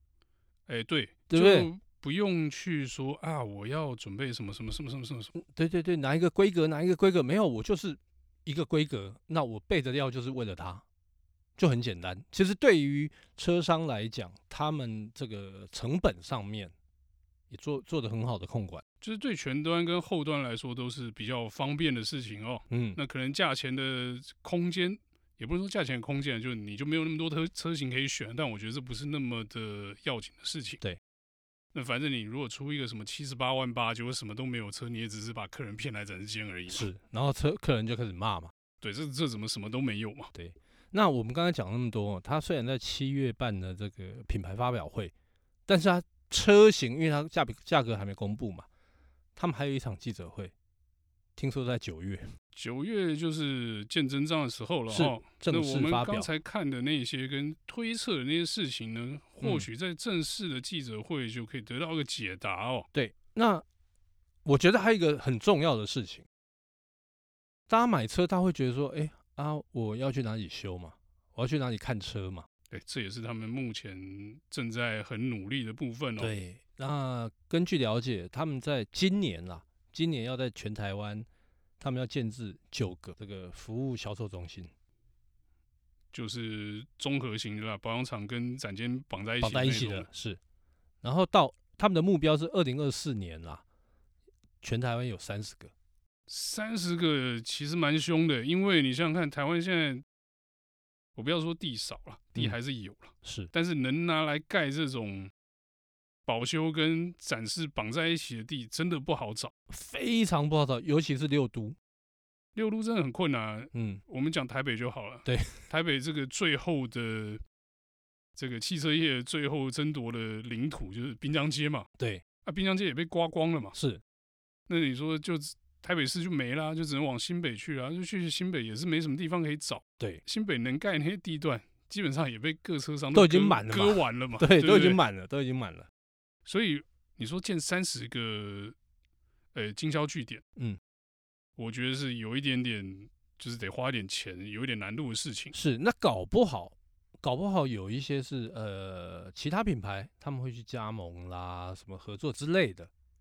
哎、对，对不对就不用去说啊，我要准备什么什么什么什么什么什么，嗯对对对，哪一个规格哪一个规格没有，我就是一个规格，那我备的料就是为了它，就很简单。其实对于车商来讲，他们这个成本上面也做做的很好的控管。就是对前端跟后端来说都是比较方便的事情哦。嗯，那可能价钱的空间也不是说价钱空间，啊就是你就没有那么多车车型可以选，啊但我觉得这不是那么的要紧的事情。对，那反正你如果出一个什么七十八万八，结果什么都没有车，你也只是把客人骗来展示间而已嘛。是，然后车客人就开始骂嘛。对，这这怎么什么都没有嘛？那我们刚才讲那么多哦，它虽然在七月办的这个品牌发表会，但是它车型因为它价比价格还没公布嘛，他们还有一场记者会，听说在九月九月就是见真章的时候了是哈。那正我式们发表刚。才看的那些跟推测的那些事情呢，或嗯许在正式的记者会就可以得到一个解答哦。对，那我觉得还有一个很重要的事情，大家买车，大家会觉得说，哎啊，我要去哪里修嘛？我要去哪里看车嘛？对，这也是他们目前正在很努力的部分哦。，对，那根据了解，他们在今年啦，今年要在全台湾，他们要建制九个这个服务销售中心，就是综合型的啦，保养厂跟展间绑在一起绑的那在一种起的，是。然后到他们的目标是二零二四年啦，全台湾有三十个，三十个其实蛮凶的，因为你想想看，台湾现在，我不要说地少了，地嗯还是有了，是但是能拿来盖这种保修跟展示绑在一起的地，真的不好找。非常不好找，尤其是六都，六路真的很困难，啊嗯，我们讲台北就好了。对，台北这个最后的这个汽车业最后争夺的领土就是滨江街嘛，对，啊，滨江街也被刮光了嘛，是。那你说就只台北市就没啦，就只能往新北去啦。就去新北也是没什么地方可以找。对，新北能盖那些地段，基本上也被各车商都已经割满了嘛割完了嘛， 对，不都已经。满了，都已经满了。所以你说建三十个呃经销据点，嗯，我觉得是有一点点，就是得花一点钱，有一点难度的事情。是，那搞不好，搞不好有一些是呃其他品牌他们会去加盟啦，什么合作之类的，